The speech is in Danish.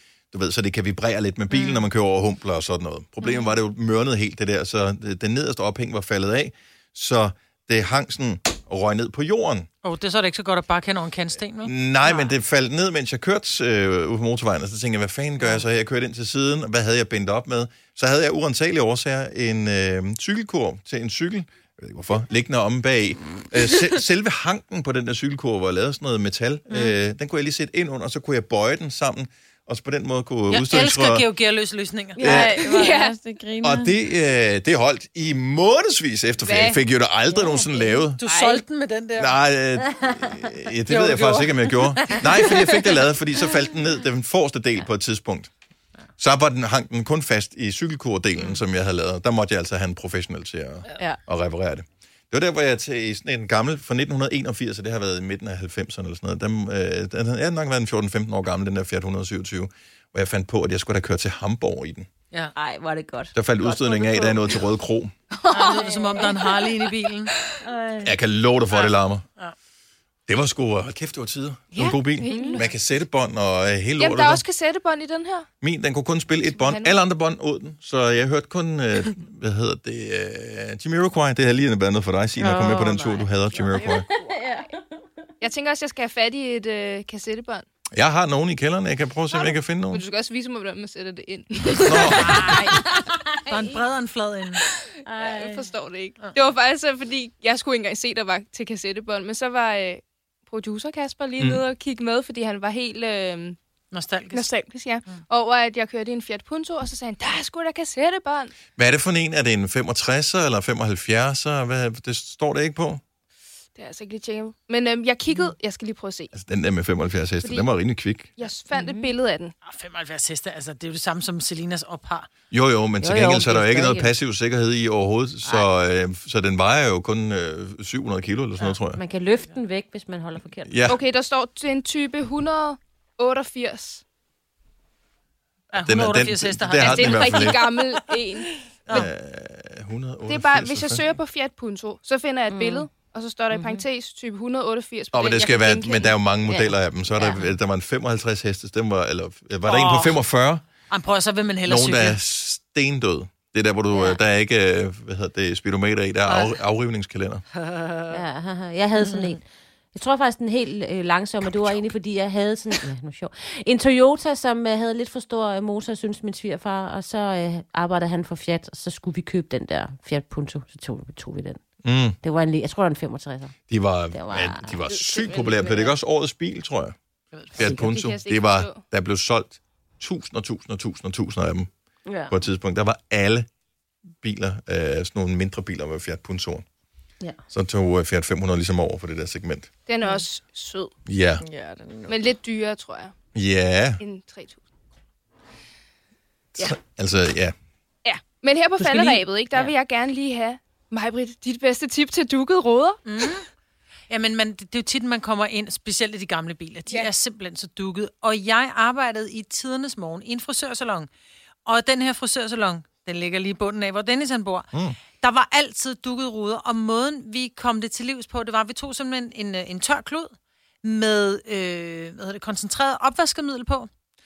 du ved, så det kan vibrere lidt med bilen, mm. når man kører over humpler og sådan noget. Problemet var, at det jo mørnet helt det der, så det, den nederste ophæng var faldet af, så det hang sådan og røg ned på jorden. Åh, oh, det er så da ikke så godt at bare kende over en kantsten, vel? Nej, men det faldt ned, mens jeg kørte øh, ude på motorvejen, og så tænkte jeg, hvad fanden gør jeg så her? Jeg kørte ind til siden, og hvad havde jeg bindt op med? Så havde jeg urentagelige årsager en øh, cykelkurv til en cykel, jeg ved ikke hvorfor, liggende om bag. Øh, se, selve hanken på den der cykelkurv var lavet af sådan noget metal. Mm. Øh, den kunne jeg lige sætte ind under, og så kunne jeg bøje den sammen, og så på den måde kunne Jeg elsker udstødningsrøret- geogearløse løsninger. Ja. Nej, hvor Ja. er det- det griner. Og det, øh, det holdt i månedsvis efter, for jeg Hvad? fik jo det aldrig nogensinde lavet. Du solgte den med den der. Nej, øh, ja, det ved jeg faktisk gjorde. ikke, om jeg gjorde. Nej, fordi jeg fik det lavet, fordi så faldt den ned, den forreste del på et tidspunkt. Så var den, hang den kun fast i cykelkurdelen, som jeg havde lavet. Der måtte jeg altså have en professionel til at, Ja. at reparere det. Det var der, hvor jeg til i sådan en gammel fra 1981, og det har været i midten af 90'erne eller sådan noget. Den, øh, den havde jeg nok været en 14-15 år gammel, den der Fiat 127, hvor jeg fandt på, at jeg skulle da køre til Hamburg i den. Ja. Nej, hvor er det godt. Der faldt udstødningen af, da jeg nåede til Røde Kro. Ej, lyder det som om, der er en Harley inde i bilen. Jeg kan love dig for, at det larmer. Det var sgu, hold kæft, det var tider. Det var en god bil. Man kan sætte bånd og øh, hele Jamen, lortet. der er der. også kassettebånd i den her. Min, den kunne kun spille et bånd. han- Alle andre bånd åd den, så jeg hørte kun, øh, hvad hedder det, øh, Jamiroquai. Det har lige været noget for dig, Signe, at komme med på den tur, du havde Jamiroquai. Jeg tænker også, jeg skal have fat i et øh, kassettebånd. Jeg har nogen i kælderen, jeg kan prøve at se, om jeg kan finde Men nogen. du skal også vise mig, hvordan man sætter det ind. Nå. Der er en bred og en flad inde. Jeg forstår det ikke. Det var faktisk, øh, fordi jeg skulle ikke engang se, der var til kassettebånd, men så var øh, producer Kasper lige Mm. nede og kigge med, fordi han var helt øh, Nostalgisk. nostalgisk, ja, over at jeg kørte i en Fiat Punto, og så sagde han, der er sgu da kassettebånd. Hvad er det for en? Er det en 65'er eller 75'er? Hvad, det står der ikke på. Det har jeg altså ikke lige tjekket. Men øh, jeg kiggede, jeg skal lige prøve at se. Altså, den der med 75 heste, Fordi- den var rimelig kvik. Jeg fandt et billede af den. Ah, 75 heste, altså det er jo det samme som Selinas ophar. Jo, jo, men til Jo, jo, gengæld så er der jo det er ikke noget stadig- passiv sikkerhed i overhovedet, så, øh, så den vejer jo kun øh, 700 kilo eller sådan noget, tror jeg. Man kan løfte den væk, hvis man holder forkert. Ja, Okay, der står til en type 188. Ja, den- 188 den- heste har det har Altså, den i det er altså, en hvert fald rigtig ikke. gammel en. øh, 188. Det er bare, hvis jeg søger på Fiat Punto, så finder Mm. jeg et billede, og så Mhm. står der i parentes type 188. på Nå, men, den, det jeg skal kan være, genkende. men der er jo mange modeller af dem. Så er der, ja. der var en 55 hestes, den var, eller øh, var der en på Åh. 45? Jamen, prøv at så vil man hellere Nogen, cykle. der er stendød. Det er der, hvor du, ja. der er ikke, øh, hvad hedder det, speedometer i, der er af, afrivningskalender. Ja, haha. jeg havde sådan en. Jeg tror faktisk den helt øh, langsomme, det var egentlig fordi jeg havde sådan ja, nu er det sjov. en Toyota, som øh, havde lidt for stor øh, motor, synes min svigerfar, og så øh, arbejdede han for Fiat, og så skulle vi købe den der Fiat Punto, så tog, tog vi den. Mm. Det var en, li- jeg tror, det var en 65'er. De var, Det var, var- ja, de var sygt populære. Blev det ikke også årets bil, tror jeg? Fiat Sikkert. Punto. Det kan jeg slet Det ikke var, forstå. der blev solgt tusinder, tusinder, tusinder, tusinder af dem Ja. på et tidspunkt. Der var alle biler, øh, sådan nogle mindre biler med Fiat Punto'en. Ja. Så tog øh, Fiat 500 ligesom over for det der segment. Den er også sød, Ja. Ja, den er men lidt dyrere, tror jeg, Ja. end 3.000. ja. Altså, ja. Ja, men her på Du skal falderæbet, lige- ikke, der Ja. vil jeg gerne lige have, Majbrit, dit bedste tip til dukket råder. Jamen, man, det det er jo tit, man kommer ind, specielt i de gamle biler. De Ja. ja. er simpelthen så dukket. Og jeg arbejdede i tidernes morgen i en frisørsalon. Og den her frisørsalon, den ligger lige i bunden af, hvor Dennis han bor. Mm. Der var altid dukket ruder, og måden, vi kom det til livs på, det var, at vi tog simpelthen en, øh, en tør klud med øh, hvad hedder det, koncentreret opvaskemiddel på.